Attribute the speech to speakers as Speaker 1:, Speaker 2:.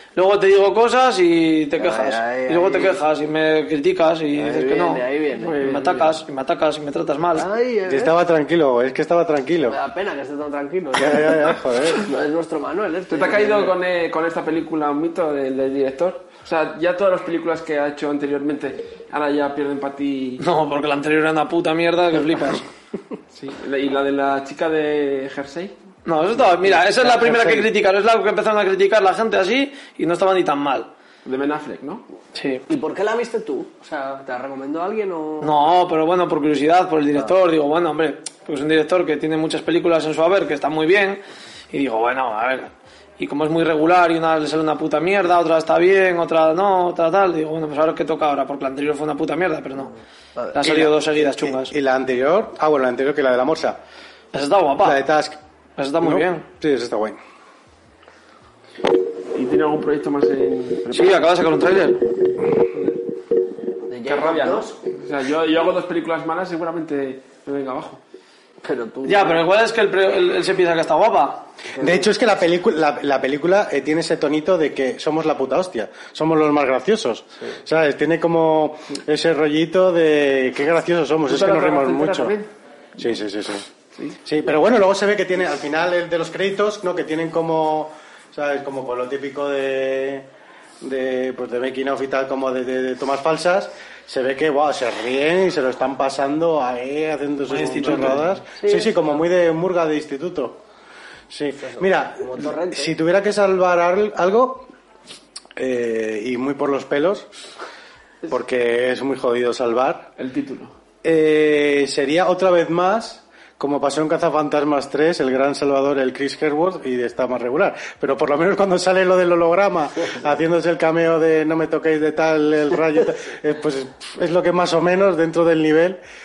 Speaker 1: luego te digo cosas y te quejas.
Speaker 2: ay,
Speaker 1: y luego te
Speaker 2: ay.
Speaker 1: quejas y me criticas y dices que
Speaker 2: viene,
Speaker 1: no.
Speaker 2: ahí viene.
Speaker 1: Y me atacas, y me atacas y me tratas mal.
Speaker 2: Ay, eh,
Speaker 3: Que estaba tranquilo, es que estaba tranquilo.
Speaker 2: me da pena que esté tan tranquilo.
Speaker 3: Ya, ya, ya, joder.
Speaker 2: No es nuestro Manuel, ¿eh?
Speaker 4: ¿Se te ha caído con, eh, con esta película un mito del, del director? O sea, ya todas las películas que ha hecho anteriormente, ahora ya pierden para ti.
Speaker 1: No, porque la anterior era una puta mierda que flipas.
Speaker 4: Sí. ¿Y la de la chica de Jersey?
Speaker 1: No, eso estaba, mira, esa es la primera que
Speaker 3: Perfecto.
Speaker 1: criticaron, es la que empezaron a criticar la gente así y no estaba ni tan mal.
Speaker 4: De Ben Affleck, ¿no?
Speaker 1: Sí.
Speaker 2: ¿Y por qué la viste tú? O sea, ¿te la recomendó alguien o...?
Speaker 1: No, pero bueno, por curiosidad, por el director, digo, bueno, hombre, porque es un director que tiene muchas películas en su haber, que está muy bien, y digo, bueno, a ver, y como es muy regular, y una le sale una puta mierda, otra está bien, otra no, otra tal, digo, bueno, pues ahora qué toca ahora, porque la anterior fue una puta mierda, pero no. Le han salido dos seguidas chungas.
Speaker 3: Y, y la anterior, ah, bueno, la anterior que la de la morsa,
Speaker 1: Esa está guapa,
Speaker 3: la de Task.
Speaker 1: esa está muy
Speaker 3: ¿no?
Speaker 1: bien.
Speaker 3: Sí, eso está bueno.
Speaker 4: ¿Y tiene algún proyecto más en.?
Speaker 1: Sí, acaba de sacar un tráiler.
Speaker 2: De
Speaker 4: Qué rabia, ¿no? O
Speaker 2: dos
Speaker 4: sea, yo, yo hago dos películas malas, seguramente me venga abajo.
Speaker 2: Pero tú...
Speaker 1: Ya, pero igual es que el pre- él- él se piensa que está guapa.
Speaker 3: De hecho, es que la, pelicu- la, la película eh, tiene ese tonito de que somos la puta hostia, somos los más graciosos. ¿Sabes? Tiene como ese rollito de qué graciosos somos,
Speaker 4: ¿Tú
Speaker 3: es
Speaker 4: te
Speaker 3: que
Speaker 4: la
Speaker 3: nos reímos
Speaker 4: tragaste
Speaker 3: mucho.
Speaker 4: entera
Speaker 3: Sí,
Speaker 4: también?
Speaker 3: sí, sí, sí. Sí, pero bueno, luego se ve que tiene al final el de los créditos, ¿no? Que tienen como, ¿sabes? Como con lo típico de, de pues de making of y tal, como de, de- de tomas falsas. Se ve que, wow, se ríen y se lo están pasando ahí, haciendo sus chorradas. Sí, sí, como muy de murga de instituto. Sí. Mira,
Speaker 2: como torrente.
Speaker 3: si tuviera que salvar al- algo, eh, y muy por los pelos, porque es muy jodido salvar,
Speaker 4: El título.
Speaker 3: eh, sería otra vez más, como pasó en Cazafantasmas 3, el gran salvador, el Chris Hemsworth, y está más regular. Pero por lo menos cuando sale lo del holograma, haciéndose el cameo de no me toquéis de tal, el rayo, tal, eh, pues es lo que más o menos dentro del nivel